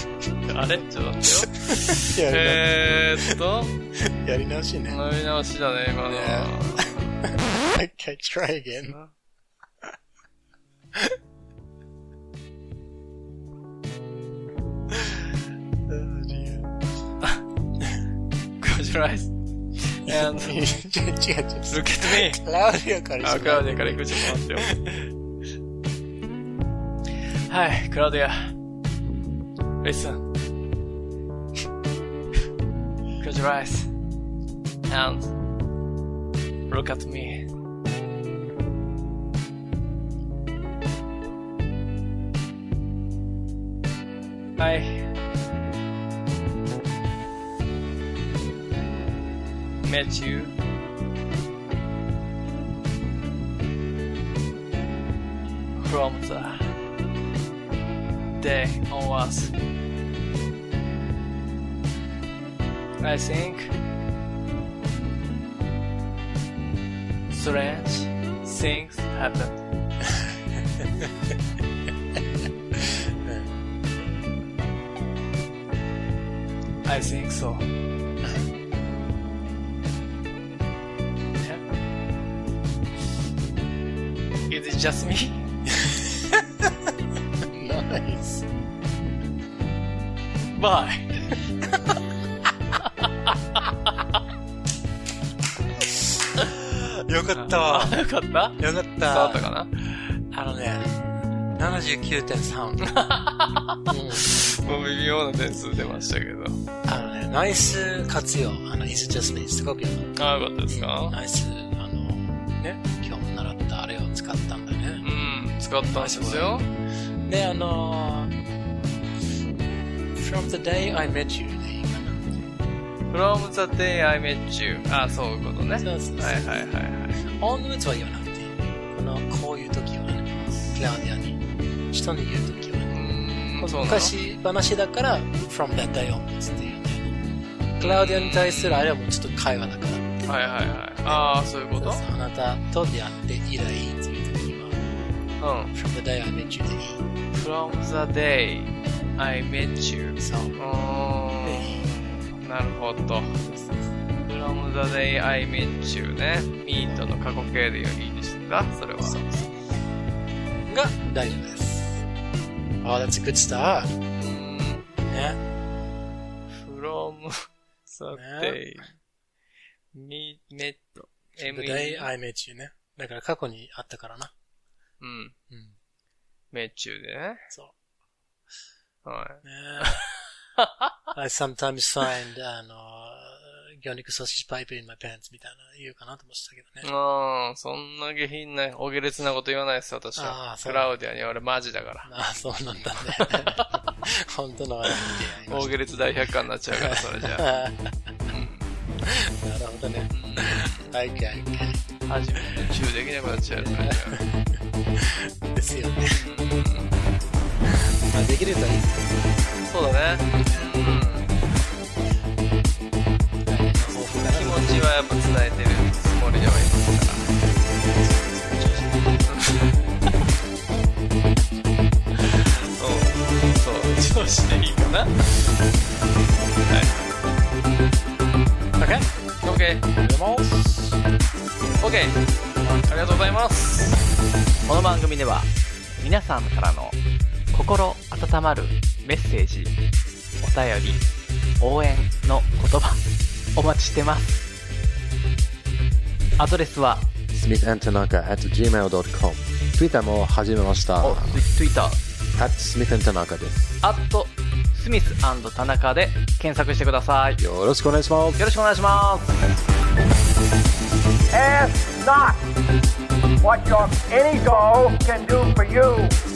よ。えーっと。やり直しね。飲み直しだね、今のは。 Okay, try again. 違 Close your eyes. And う違う違う。 look at me. クラウディアからあ、クラウディアから行くちょっと待ってよ。 はい、クラウディア。Listen. Close your eyes. And look at me. I met you from the day on Earth. I think strange things happen. I think so. Is it just me? nice. Bye. よかったわ。よかったよかっ伝たわったかなあのね、79.3。うんもう微妙な点数出ましたけど。あのね、ナイス活用。あの、is just me. すごくよかっああ、よかったたですかナイス、あの、ね、今日も習ったあれを使ったんだうね。ん、使ったんですよ。で、あのー、from the day I met you でいいか from the day I met you. ああ、そういうことね。な。そうそうはいはいはいはい。 onwards は言わなくていい。この、こういう時はね、クラウディアに、人に言う時はね。うーん、そうなの昔話だから、from that day onwards っていうんだよね。クラウディアに対するあれはもうちょっと会話だから。はいはいはい。ああ、そういうことあなたと出会って以来っていう時には、うん。 from the day I met you でいい。 from the day I met you. そう。うーん。なるほど。from the day I met you ね。meet の過去形でいいですかそれは。そうが大丈夫です。Oh, that's a good start. うーんね。 from Saturday. Me, met, The m day I met you ね。だから過去にあったからな。うん。うん。 met you でね。そは う。ね I sometimes find, あの、魚肉ソーセージパイプ in my pants みたいな言うかなと思ってたけい。どね。うん、そんな下品な、お下劣なこと言わないです、私あはー。そクうラウディアに俺マジだから。ああ、そうなんだね。 本当の笑い大に出会いまし下劣大百科になっちゃうから、それじゃあ。 た。なるほどね。OK, OK. 初めてチューできなくなっちゃうからじゃですよね。あ。うんまあ、できればいいですそうだね。うん。気持けど、ね、抱負からちはやっぱ伝えてるつもりではいますから。うん、そう、調子でいいかな。はい。OK?OK。OK。ありがとうございます。この番組では皆さんからの心温まるメッセージお便り応援の言葉お待ちしてますアドレスは smithandtanaka at gmail.com ツイッターも始めましたお Twitter at smithandtanaka ですアットスミス田中で検索してくださいよよろしくお願いしますろしくお願いします Ask not what your any doll can do for you.